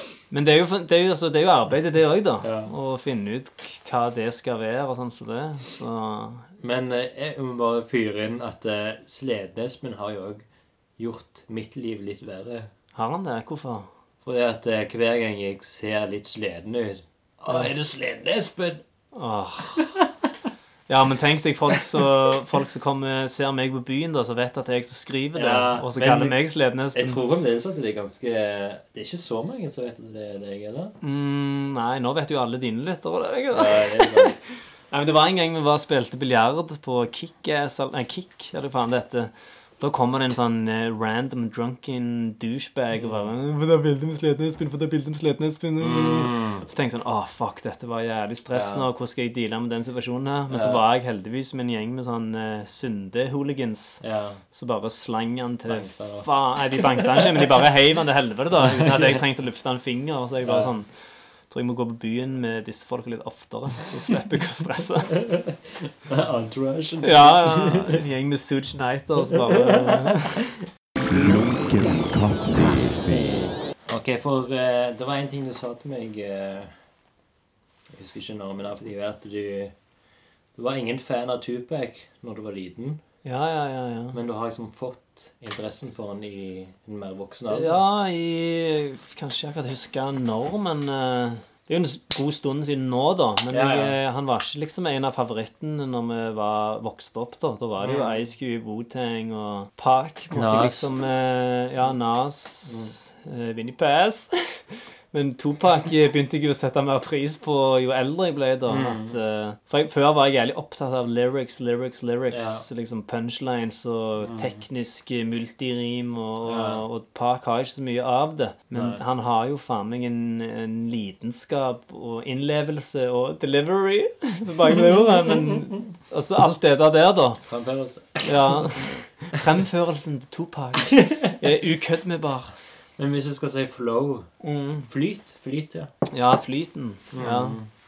men det er jo, det er jo, altså, det er jo arbeidet, det òg, da. Ja. Å finne ut hva det skal være og sånn som så det. Så Men eh, jeg må bare fyre inn at uh, Slednespen har jo òg gjort mitt liv litt verre. har han det? Hvorfor? Fordi at eh, hver gang jeg ser litt sleden ut Å, er det Slednespen? Åh. Ja, men tenk deg folk som kommer, ser meg på byen, da, som vet at det jeg som skriver det, Ja, og så kaller meg Jeg Slednespen. tror fremdeles at det er ganske Det er ikke så mange som vet at det er deg, eller? Mm, nei, nå vet jo alle dine lyttere det. Ja, Ikke? det? det. Nei, men det var en gang vi var spilte biljard på Kickass Nei, Kick, eller hva faen det heter. Da kommer det en sånn eh, random drunken douchebag og bare «Få det bildet med Slednespen, få det bildet med Slednespen. Så tenkte jeg sånn Å, fuck, dette var jævlig stressende, Ja. og hvordan skal jeg deale med den situasjonen her? Men så var jeg heldigvis med en gjeng med sånn uh, synde-hooligans. Ja. Så bare slang han til han. faen Nei, de banket han ikke, men de bare heiv han til helvete, da. Uten at jeg trengte å løfte en finger. Så jeg bare sånn Tror jeg må gå på byen med disse folka litt oftere, så slipper jeg å stresse. Entourage. Ja, ja. En gjeng med Suge Nighter, så bare Lunken kaffe. Ok, for uh, det var en ting du sa til meg uh, Jeg husker ikke når, men det vet at du Du var ingen fan av Tupac når du var liten, Ja, ja, ja. ja. men du har liksom fått interessen for han i en mer voksen alder. Ja, i Kanskje jeg akkurat husker når, men uh, Det er jo en god stund siden nå, da. Men Ja, ja. Jeg, han var ikke liksom en av favorittene når vi var vokste opp. Da Da var det jo Mm. Ice Cube, Wu-Tang og Park. Nas. liksom uh, Ja, Nas. Mm. Uh, Vinnie Pass. Men Topak begynte jeg å sette mer pris på jo eldre jeg ble. da. Mm. At, uh, for jeg, Før var jeg jævlig opptatt av lyrics, lyrics, lyrics. Ja. liksom Punchlines og teknisk multirim. Og, Ja. og Park har ikke så mye av det. Men Nei. han har jo faen meg en, en lidenskap og innlevelse og delivery bak det ordet. Men altså alt det der, der da. Fremførelse. Ja. Fremførelsen til Topak er ukøddmbar. Men hvis du skal si flow Mm. Flyt. Flyt, ja. Ja, flyten. Ja. Mm.